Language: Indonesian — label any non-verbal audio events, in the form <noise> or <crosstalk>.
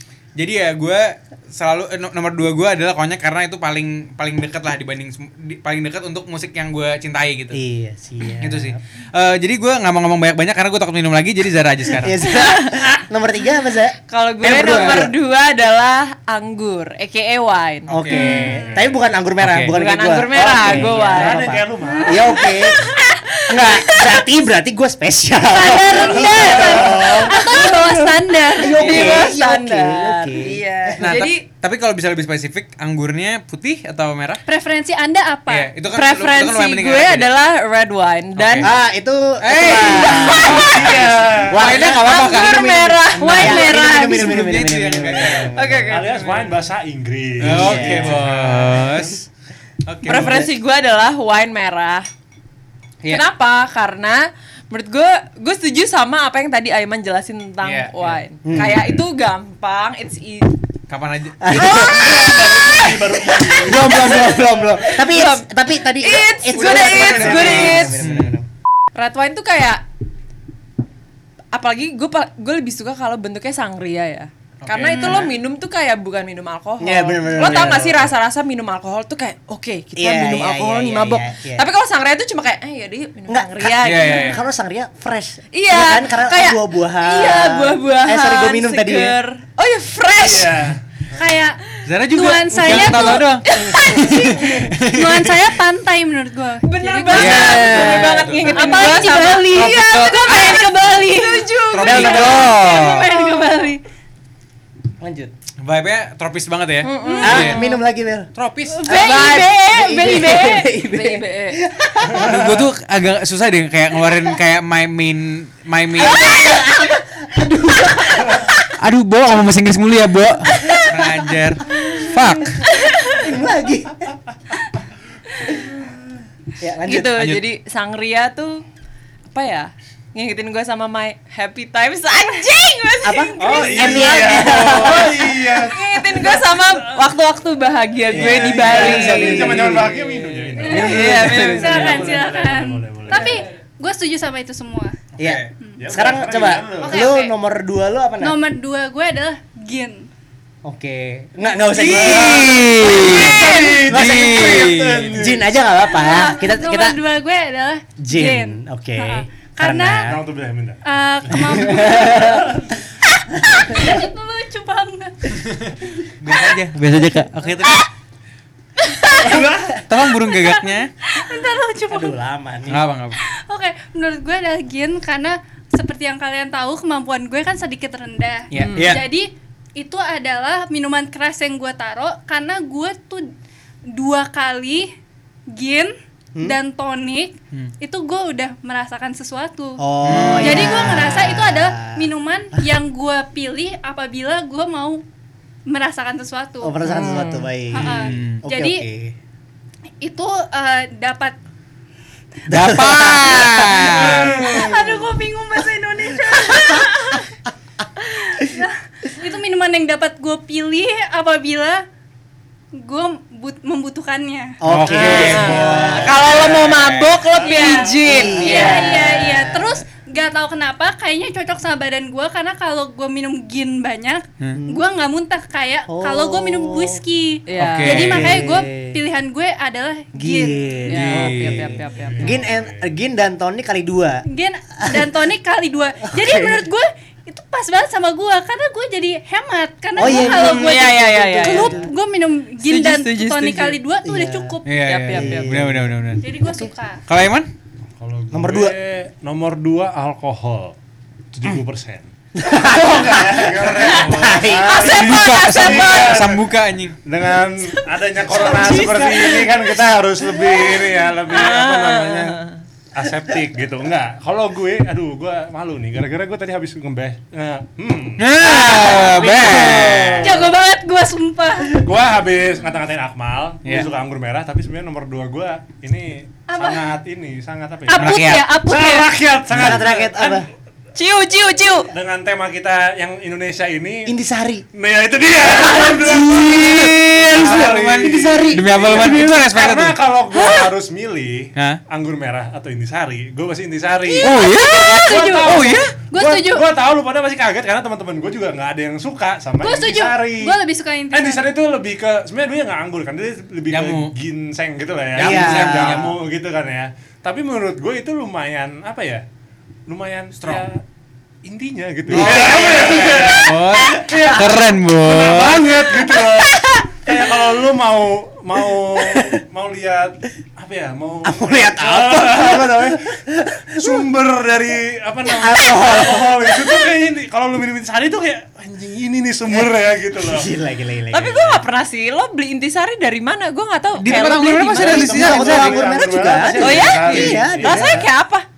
jadi ya gue selalu eh, no- nomor dua gue adalah konyak karena itu paling paling dekat lah dibanding sem- di- paling dekat untuk musik yang gue cintai gitu. Iya, siap. Gitu sih. Eh, jadi gue nggak mau ngomong banyak-banyak karena gue takut minum lagi. Jadi Zara aja sekarang. Iya, <laughs> Za. Nomor tiga apa, Za? Kalau gue Eh, nomor dua. nomor dua adalah anggur, aka wine. Oh. Oke. Tapi bukan anggur merah, Oke. bukan, Bukan kayak gua. anggur merah, Oke, gua. iya, Ada nggak kayak <laughs> apa-apa. lu mah. Iya, oke. Enggak, berarti berarti gue spesial. <laughs> Atau di bawah standar. Iya, oke. Di iya, bawah oke, standar. oke. Iya. Nah, Jadi tap- tapi kalau bisa lebih spesifik, anggurnya putih atau merah? Preferensi Anda apa? Iya, itu kan itu preferensi kan yang gue penting. adalah red wine dan Oke. Ah, itu Eh. <laughs> Wine-nya Iya. Iya. Wine-nya nggak apa-apa kan? anggur merah, wine Ya, Eh, merah. Minum, minum, minum, minum, Sebelumnya minum, itu yang minum, kayak- minum, minum. Oke oke. Alias main bahasa Inggris. Oke, Iya. Bos. Oke. Preferensi gue adalah wine merah. Iya. Kenapa? Karena menurut gue, gue setuju sama apa yang tadi Aiman jelasin tentang Iya, iya. wine. Hmm. Kayak itu gampang, it's e- Kapan aja? iya. belum belum belum belum belum tapi Belum. it's- tapi tadi It's udah, good, it's udah, udah, good, udah, it's. udah, udah, udah. red wine tuh kayak apalagi gue gue lebih suka kalau bentuknya sangria ya. Karena itu Hmm. lo minum tuh kayak bukan minum alkohol. Iya, bener, bener, lo tau bener. gak sih rasa-rasa minum alkohol tuh kayak oke kita Iya, minum iya, alkohol iya, nih iya, mabok. iya, iya. Tapi kalau sangria tuh cuma kayak eh yaudah yuk minum Nggak, sangria. Iya, gitu. iya, iya. kalau sangria fresh Iya, ya kan karena kayak- buah-buahan Iya, buah-buahan. eh sorry gue minum tadi ya. seger. Oh ya fresh. Iya. <laughs> Kayak Zara juga. Tuan saya Jangan tahu-tahu tuh- doang. <laughs> nuansa saya pantai menurut gue. Bener Jadi banget. Iya. Bener banget ngingetin Apalagi gue di sama Bali. Iya, gue pengen ke Bali. Setuju. Tropis bener. dong. Gue pengen ke Bali. lanjut Vibe-nya tropis banget ya. ah Iya. minum lagi Bel Tropis. Eh, BIB, BIB. BIB. BIB. Ah. Aduh, gue tuh agak susah deh kayak ngeluarin kayak my main my <laughs> main. Aduh, Bo, sama bahasa Inggris mulu ya, Bo. Ngajar. Fuck. minum lagi ya lanjut gitu lanjut. jadi sangria tuh apa ya ngingetin gue sama my happy times anjing masih apa Oh iya. Oh iya. ngingetin gue sama waktu-waktu bahagia gue di iya, Bali Bisa minum zaman-zaman bahagia minum ya. minum. Iya, minum. Silakan, Boleh, silakan. boleh, boleh, boleh. Tapi gue setuju sama itu semua. ya Ya, sekarang coba sekarang giliran lu. Oke, lu oke. nomor dua lu apa nah Nomor dua gue adalah gin. oke nggak nggak usah gua. Nggak usah Ih. gua. Jin aja nggak apa-apa Ah, kita Nah, Nomor kita dua gue adalah Gin, gin. oke. Ha-ha. Karena- Karena Orang tuh bilang minta. eh, kemampuan itu lucu banget. Biasa aja, biasa aja, Kak. Oke, terus. Tolong burung gagaknya. Bentar lucu banget. aduh lama nih Enggak apa, enggak apa. Oke, menurut gue adalah gin karena seperti yang kalian tahu kemampuan gue kan sedikit rendah. Hmm. Iya, iya. Jadi itu adalah minuman keras yang gue taruh karena gue tuh dua kali gin Hmm? dan tonik Hmm. itu gue udah merasakan sesuatu. oh Hmm. iya. Jadi ya. gue ngerasa itu adalah <laughs> minuman yang gue pilih apabila gue mau merasakan sesuatu. Oh, perasaan sesuatu baik. Ha-ha. Hmm. Oke, Jadi, oke. Itu eh, dapat. <laughs> Dapat. Aduh, gue bingung bahasa Indonesia. Nah, <laughs> itu minuman yang dapat gue pilih apabila gue but- membutuhkannya. Oke. kalau lo mau mabok lo pilih gin Iya iya iya. Terus gak tahu kenapa kayaknya cocok sama badan gue karena kalau gue minum gin banyak, gue nggak muntah kayak kalau gue minum whisky. Iya. Oke. Jadi makanya gue Oke. pilihan gue adalah Gin. ya gin. Gin. tiap tiap tiap tiap Gin and gin dan tonic kali dua. Gin dan tonik kali dua. Jadi menurut gue itu pas banget sama gua karena gua jadi hemat karena Oh, gua iya, kalau iya, gua iya, iya, iya, iya, celup, iya. gua minum Setuju, gin dan setuju, tonic setuju. kali dua tuh udah Iya. cukup Iya, Yap, iya, iya. yap, yap. Benar, benar, benar, benar. jadi gua suka Kalau Iman? Kalau Nomor gue, dua. Nomor dua alkohol <laughs> 70% Nah, Sambuka, sambuka, sambuka anjing. dengan adanya corona seperti ini kan kita harus lebih ini ya lebih apa namanya aseptik gitu enggak kalau gue aduh gue malu nih gara-gara gue tadi habis ngebeh eh, hmm Nah, beh. jago banget gua sumpah gue habis ngata-ngatain Akmal gue Iya. suka anggur merah tapi sebenarnya nomor dua gue ini Apa? sangat ini sangat apa ya aput Rakyat. ya aput sangat ya rakyat sangat Sangat rakyat kan apa? Ciu, ciu, ciu. dengan tema kita yang Indonesia ini Indisari. nah ya itu dia Nomor dua. <laughs> Indisari. Demi apa Iman? Itu respect karena tuh. kalau gue harus milih Hah? anggur merah atau Indisari gue pasti Indisari Oh iya? setuju. Oh iya? Gua setuju. Gue tahu lu pada pasti kaget karena teman-teman gue juga nggak ada yang suka sama gua setuju Intisari. gua lebih suka Eh, Intisari intisari itu lebih ke sebenarnya dia nggak anggur kan, dia lebih Jamu. ke ginseng gitu lah ya. Jamu, Ginseng, iya. jamu gitu kan ya. Tapi menurut gue itu lumayan apa ya? Lumayan strong. intinya gitu. Iya. Bos. Oh, Keren, Bos. banget gitu loh. <laughs> Kayak kalau lu mau mau mau lihat apa ya? Mau Ah, Mau lihat <laughs> apa? apa namanya? Sumber dari apa namanya? Alkohol. itu tuh kayak ini. Kalau lu minum intisari tuh kayak anjing ini nih sumbernya Eh, gitu loh. Gila, gila, gila. Tapi gue gak pernah sih, lo beli intisari dari mana? Gue gak tahu Di tempat beli mana masih ada Temen listinya? aku tuh anggur merah juga ada. Oh ya? Iya, ada. Rasanya kayak apa?